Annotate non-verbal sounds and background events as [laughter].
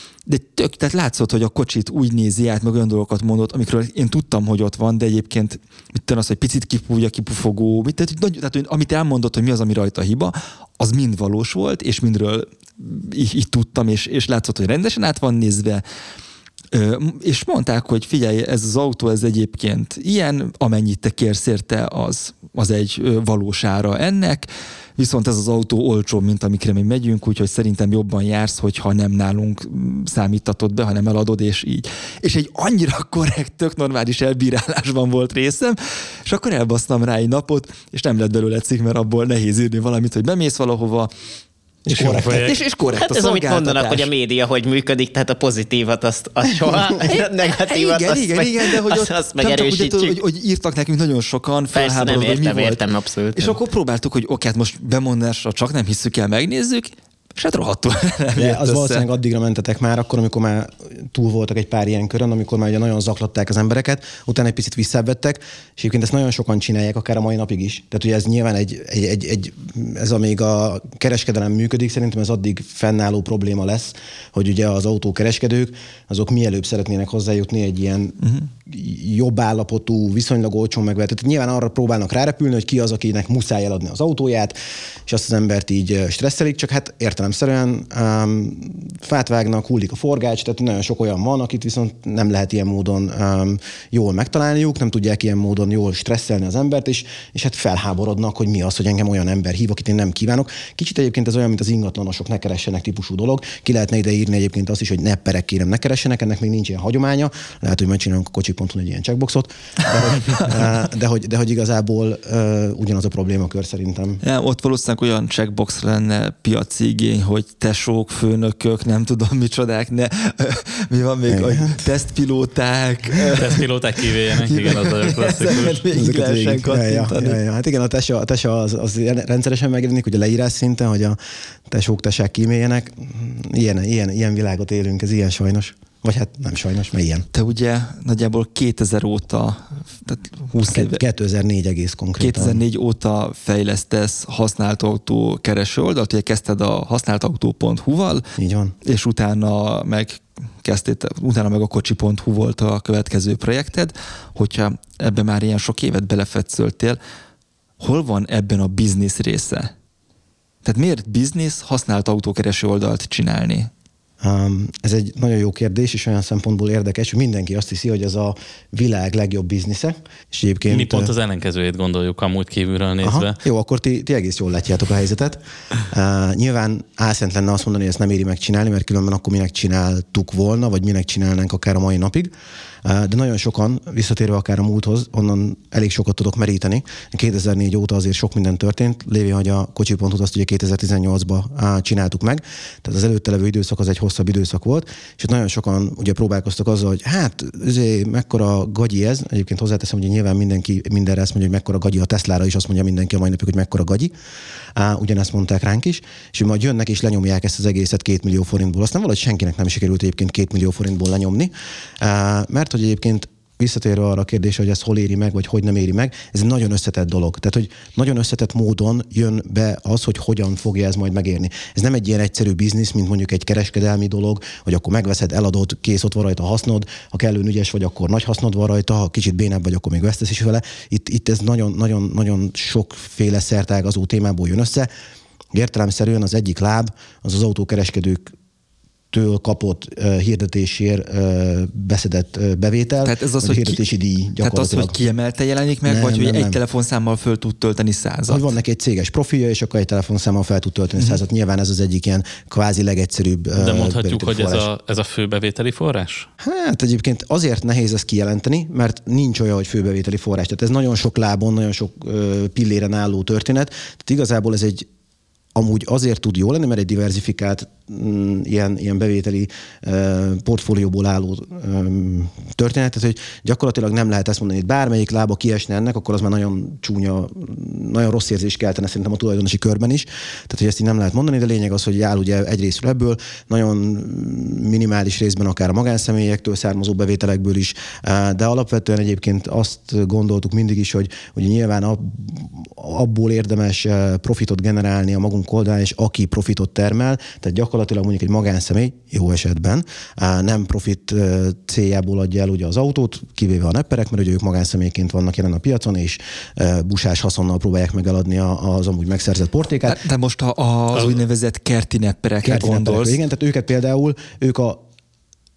de tök, tehát látszott, hogy a kocsit úgy nézi át, meg olyan dolgokat mondott, amikről én tudtam, hogy ott van, de egyébként mit tudom, az, hogy picit kipúja, kipufogó, mit, tehát, tehát, hogy amit elmondott, hogy mi az, ami rajta hiba, az mind valós volt, és mindről így, így tudtam, és, és látszott, hogy rendesen át van nézve, és mondták, hogy figyelj, ez az autó, ez egyébként ilyen, amennyit te kérsz érte, az, az egy valósára ennek, viszont ez az autó olcsó, mint amikre mi megyünk, úgyhogy szerintem jobban jársz, hogyha nem nálunk számítatod be, hanem eladod, és így. És egy annyira [laughs] korrekt, tök normális elbírálásban volt részem, és akkor elbasztam rá egy napot, és nem lett belőle cikk, mert abból nehéz írni valamit, hogy bemész valahova, és, és korrekt, és, és korrekt hát ez, amit mondanak, hogy a média hogy működik, tehát a pozitívat azt, azt soha, [laughs] a negatívat igen, azt igen, meg, igen, de hogy azt, azt megerősítjük. Úgy, hogy, hogy, írtak nekünk nagyon sokan, felháborodva, hogy mi értem, volt. Értem, abszolút. És akkor próbáltuk, hogy oké, hát most bemondásra csak nem hiszük el, megnézzük, és hát rohadtul [laughs] De az össze. valószínűleg addigra mentetek már, akkor, amikor már túl voltak egy pár ilyen körön, amikor már ugye nagyon zaklatták az embereket, utána egy picit visszavettek, és egyébként ezt nagyon sokan csinálják, akár a mai napig is. Tehát ugye ez nyilván egy, egy, egy, egy ez amíg a kereskedelem működik, szerintem ez addig fennálló probléma lesz, hogy ugye az autókereskedők, azok mielőbb szeretnének hozzájutni egy ilyen uh-huh. jobb állapotú, viszonylag olcsón megvehető. Tehát nyilván arra próbálnak rárepülni, hogy ki az, akinek muszáj eladni az autóját, és azt az embert így stresszelik, csak hát értelemszerűen um, fát vágnak, hullik a forgács, tehát nagyon sok olyan van, akit viszont nem lehet ilyen módon um, jól megtalálniuk, nem tudják ilyen módon jól stresszelni az embert, és, és hát felháborodnak, hogy mi az, hogy engem olyan ember hív, akit én nem kívánok. Kicsit egyébként ez olyan, mint az ingatlanosok ne keressenek típusú dolog. Ki lehetne ide írni egyébként azt is, hogy ne perek kérem, ne keressenek, ennek még nincs ilyen hagyománya. Lehet, hogy megcsinálunk a kocsi.hu egy ilyen checkboxot, de hogy, [laughs] de hogy, de hogy igazából uh, ugyanaz a problémakör szerintem. Ja, ott valószínűleg olyan checkbox lenne piaci igény, hogy tesók, főnökök, nem tudom micsodák, ne, mi van még, hogy tesztpilóták. tesztpilóták kivéljenek, igen, az a klasszikus. Még lehessen ja, ja, ja, ja, hát igen, a tesa, a tesa az, az rendszeresen megjelenik, hogy a leírás szinten, hogy a tesók, tesák kíméljenek. Ilyen, ilyen, ilyen világot élünk, ez ilyen sajnos. Vagy hát nem sajnos, mert ilyen. Te ugye nagyjából 2000 óta, tehát 20 éve... 2004 egész konkrétan. 2004 óta fejlesztesz használt autó kereső oldalt, ugye kezdted a használtautó.hu-val. Így van. És utána meg kezdtél, utána meg a kocsi.hu volt a következő projekted. Hogyha ebbe már ilyen sok évet belefetszöltél, hol van ebben a biznisz része? Tehát miért biznisz használt autókereső oldalt csinálni? Ez egy nagyon jó kérdés, és olyan szempontból érdekes, hogy mindenki azt hiszi, hogy ez a világ legjobb biznisze. És egyébként, Mi pont az ellenkezőjét gondoljuk amúgy kívülről nézve. Aha, jó, akkor ti, ti egész jól látjátok a helyzetet. Uh, nyilván álszent lenne azt mondani, hogy ezt nem éri megcsinálni, mert különben akkor minek csináltuk volna, vagy minek csinálnánk akár a mai napig de nagyon sokan, visszatérve akár a múlthoz, onnan elég sokat tudok meríteni. 2004 óta azért sok minden történt, lévén, hogy a kocsi.hu azt ugye 2018-ban csináltuk meg, tehát az előtte levő időszak az egy hosszabb időszak volt, és nagyon sokan ugye próbálkoztak azzal, hogy hát azért mekkora gagyi ez, egyébként hozzáteszem, hogy nyilván mindenki mindenre ezt mondja, hogy mekkora gagyi a Teslára is, azt mondja mindenki a mai napig, hogy mekkora gagyi. Á, ugyanezt mondták ránk is, és hogy majd jönnek és lenyomják ezt az egészet két millió forintból. Aztán valahogy senkinek nem sikerült egyébként két millió forintból lenyomni, mert mert hogy egyébként visszatérve arra a kérdésre, hogy ez hol éri meg, vagy hogy nem éri meg, ez egy nagyon összetett dolog. Tehát, hogy nagyon összetett módon jön be az, hogy hogyan fogja ez majd megérni. Ez nem egy ilyen egyszerű biznisz, mint mondjuk egy kereskedelmi dolog, hogy akkor megveszed, eladod, kész, ott van rajta hasznod, ha kellően ügyes vagy, akkor nagy hasznod van rajta, ha kicsit bénebb vagy, akkor még vesztesz is vele. Itt, itt ez nagyon-nagyon sokféle szertágazó témából jön össze. Értelemszerűen az egyik láb az az autókereskedők től kapott uh, hirdetésért uh, beszedett uh, bevétel, tehát ez az, hogy hirdetési ki, díj Tehát az, hogy kiemelte jelenik meg, nem, vagy nem, hogy nem. egy telefonszámmal föl tud tölteni százat? Hogy van neki egy céges profilja, és akkor egy telefonszámmal fel tud tölteni uh-huh. százat. Nyilván ez az egyik ilyen kvázi legegyszerűbb De mondhatjuk, hogy ez a, ez a főbevételi forrás? Hát egyébként azért nehéz ezt kijelenteni, mert nincs olyan, hogy főbevételi forrás. Tehát ez nagyon sok lábon, nagyon sok uh, pilléren álló történet. Tehát igazából ez egy amúgy azért tud jó lenni, mert egy diversifikált ilyen, ilyen bevételi portfólióból álló történet, tehát hogy gyakorlatilag nem lehet ezt mondani, hogy bármelyik lába kiesne ennek, akkor az már nagyon csúnya, nagyon rossz érzés keltene szerintem a tulajdonosi körben is. Tehát, hogy ezt így nem lehet mondani, de lényeg az, hogy áll ugye egyrésztről ebből, nagyon minimális részben akár a magánszemélyektől származó bevételekből is, de alapvetően egyébként azt gondoltuk mindig is, hogy, hogy nyilván abból érdemes profitot generálni a magunk oldalán, és aki profitot termel, tehát gyakorlatilag mondjuk egy magánszemély, jó esetben, nem profit céljából adja el ugye az autót, kivéve a nepperek, mert ugye ők magánszemélyként vannak jelen a piacon, és busás haszonnal próbálják meg eladni az amúgy megszerzett portékát. De, most a, az úgynevezett kerti nepperekre gondolsz. Igen, tehát őket például, ők a